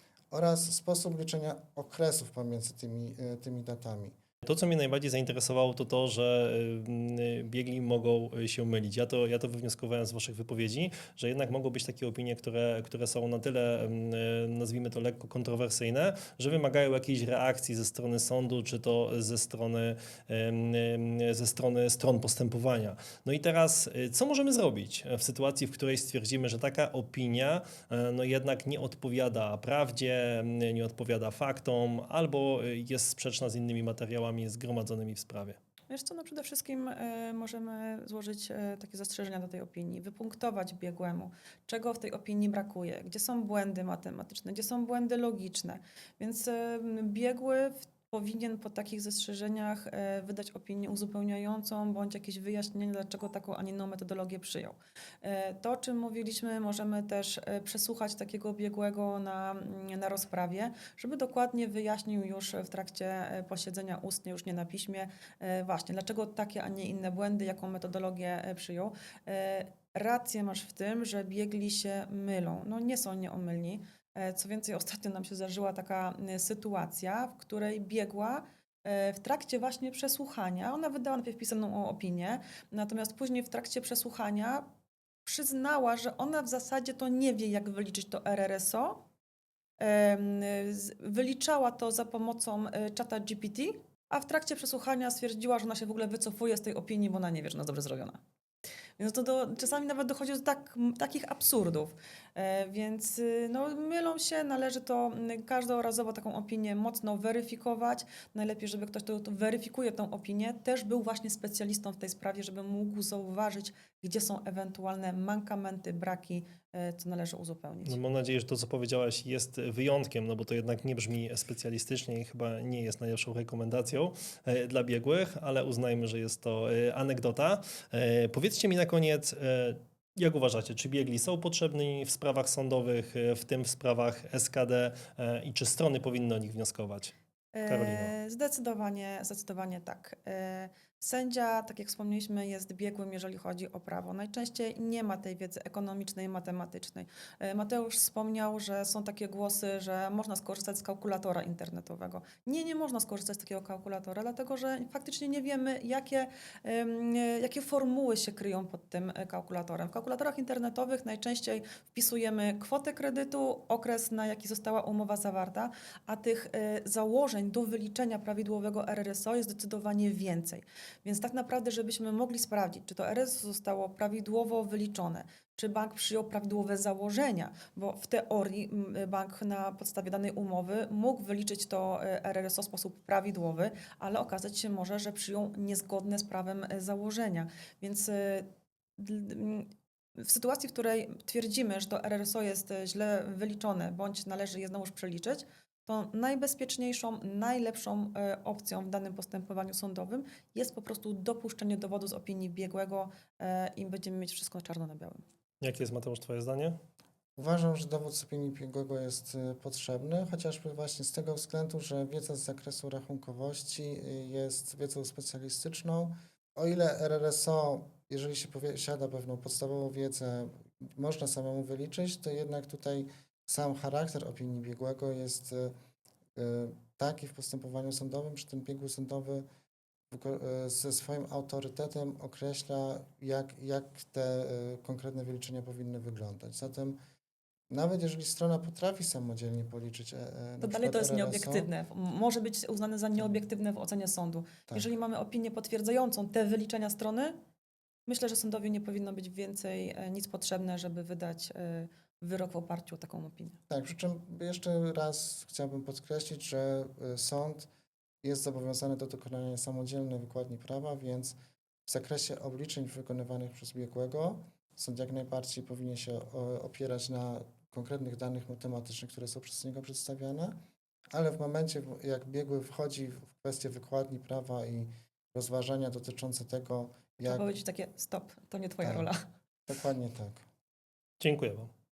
oraz sposób liczenia okresów pomiędzy tymi, y, tymi datami. To, co mnie najbardziej zainteresowało, to to, że y, biegli mogą y, się mylić. Ja to, ja to wywnioskowałem z Waszych wypowiedzi, że jednak mogą być takie opinie, które, które są na tyle, mm, y, nazwijmy to lekko kontrowersyjne, że wymagają jakiejś reakcji ze strony sądu, czy to ze strony, ze strony stron postępowania. No i teraz, y, co możemy zrobić w sytuacji, w której stwierdzimy, że taka opinia y, no jednak nie odpowiada prawdzie, y, nie odpowiada faktom, albo y, jest sprzeczna z innymi materiałami zgromadzonymi w sprawie. Wiesz co, no przede wszystkim e, możemy złożyć e, takie zastrzeżenia do tej opinii, wypunktować biegłemu, czego w tej opinii brakuje, gdzie są błędy matematyczne, gdzie są błędy logiczne. Więc e, biegły w- powinien po takich zastrzeżeniach e, wydać opinię uzupełniającą bądź jakieś wyjaśnienie, dlaczego taką, a nie inną metodologię przyjął. E, To, o czym mówiliśmy, możemy też e, przesłuchać takiego biegłego na, na rozprawie, żeby dokładnie wyjaśnił już w trakcie posiedzenia ustnie, już nie na piśmie, Właśnie, dlaczego takie, a nie inne błędy, jaką metodologię przyjął. Rację masz w tym, że biegli się mylą. No nie są nieomylni. E, Co więcej, ostatnio nam się zdarzyła taka e, sytuacja, w której biegła e, w trakcie właśnie przesłuchania, ona wydała najpierw pisemną opinię, natomiast później w trakcie przesłuchania przyznała, że ona w zasadzie to nie wie, jak wyliczyć to RRSO. Wyliczała to za pomocą czata GPT, a w trakcie przesłuchania stwierdziła, że ona się w ogóle wycofuje z tej opinii, bo ona nie wie, że ona jest dobrze zrobiona. Więc to do, czasami nawet dochodzi do tak, takich absurdów. E, więc y, no, mylą się, należy to mm, każdorazowo taką opinię mocno weryfikować. Najlepiej, żeby ktoś, kto to weryfikuje tą opinię, też był właśnie specjalistą w tej sprawie, żeby mógł zauważyć, gdzie są ewentualne mankamenty, braki, e, co należy uzupełnić. No mam nadzieję, że to, co powiedziałaś, jest wyjątkiem, no bo to jednak nie brzmi specjalistycznie i chyba nie jest najlepszą rekomendacją e, dla biegłych, ale uznajmy, że jest to e, anegdota. Powiedzcie mi na koniec, jak uważacie, czy biegli są potrzebni w sprawach sądowych, w tym w sprawach SKD i czy strony powinny o nich wnioskować? E, Zdecydowanie, zdecydowanie tak. E, Sędzia, tak jak wspomnieliśmy, jest biegłym, jeżeli chodzi o prawo. Najczęściej nie ma tej wiedzy ekonomicznej, matematycznej. E, Mateusz wspomniał, że są takie głosy, że można skorzystać z kalkulatora internetowego. Nie, nie można skorzystać z takiego kalkulatora, dlatego że faktycznie nie wiemy, jakie, jakie formuły się kryją pod tym kalkulatorem. W kalkulatorach internetowych najczęściej wpisujemy kwotę kredytu, okres, na jaki została umowa zawarta, a tych e, do wyliczenia prawidłowego RRSO jest zdecydowanie więcej. Więc tak naprawdę, żebyśmy mogli sprawdzić, czy to RRSO zostało prawidłowo wyliczone, czy bank przyjął prawidłowe założenia, bo w teorii bank na podstawie danej umowy mógł wyliczyć to e, RRSO w sposób prawidłowy, ale okazać się może, że przyjął niezgodne z prawem e, założenia. Więc e, w sytuacji, w której twierdzimy, że to RRSO jest źle wyliczone, bądź należy je znowuż przeliczyć, to najbezpieczniejszą, najlepszą e, opcją w danym postępowaniu sądowym jest po prostu dopuszczenie dowodu z opinii biegłego e, i będziemy mieć wszystko czarno na białym. Jakie jest, Mateusz, twoje zdanie? Uważam, że dowód z opinii biegłego jest y, potrzebny, chociażby właśnie z tego względu, że wiedza z zakresu rachunkowości jest wiedzą specjalistyczną. O ile RRSO, jeżeli się posiada pewną podstawową wiedzę, można samemu wyliczyć, to jednak tutaj sam charakter opinii biegłego jest y, y, taki w postępowaniu sądowym, że ten biegły sądowy e, ze swoim autorytetem określa, jak, jak te e, konkretne wyliczenia powinny wyglądać. Zatem nawet jeżeli strona potrafi samodzielnie policzyć, e, e, To dalej to jest nieobiektywne. Może być uznane za nieobiektywne w ocenie sądu. tak. Jeżeli mamy opinię potwierdzającą te wyliczenia strony, myślę, że sądowi nie powinno być więcej e, nic potrzebne, żeby wydać e, wyrok w oparciu o taką opinię. Tak, przy czym jeszcze raz chciałbym podkreślić, że y, sąd jest zobowiązany do dokonania samodzielnej wykładni prawa, więc w zakresie obliczeń wykonywanych przez biegłego sąd jak najbardziej powinien się opierać na konkretnych danych matematycznych, które są przez niego przedstawiane, ale w momencie, jak biegły wchodzi w kwestię wykładni prawa i rozważania dotyczące tego, Trzeba jak... powiedzieć takie stop, to nie twoja Tak. rola. Dokładnie tak. Dziękuję Wam.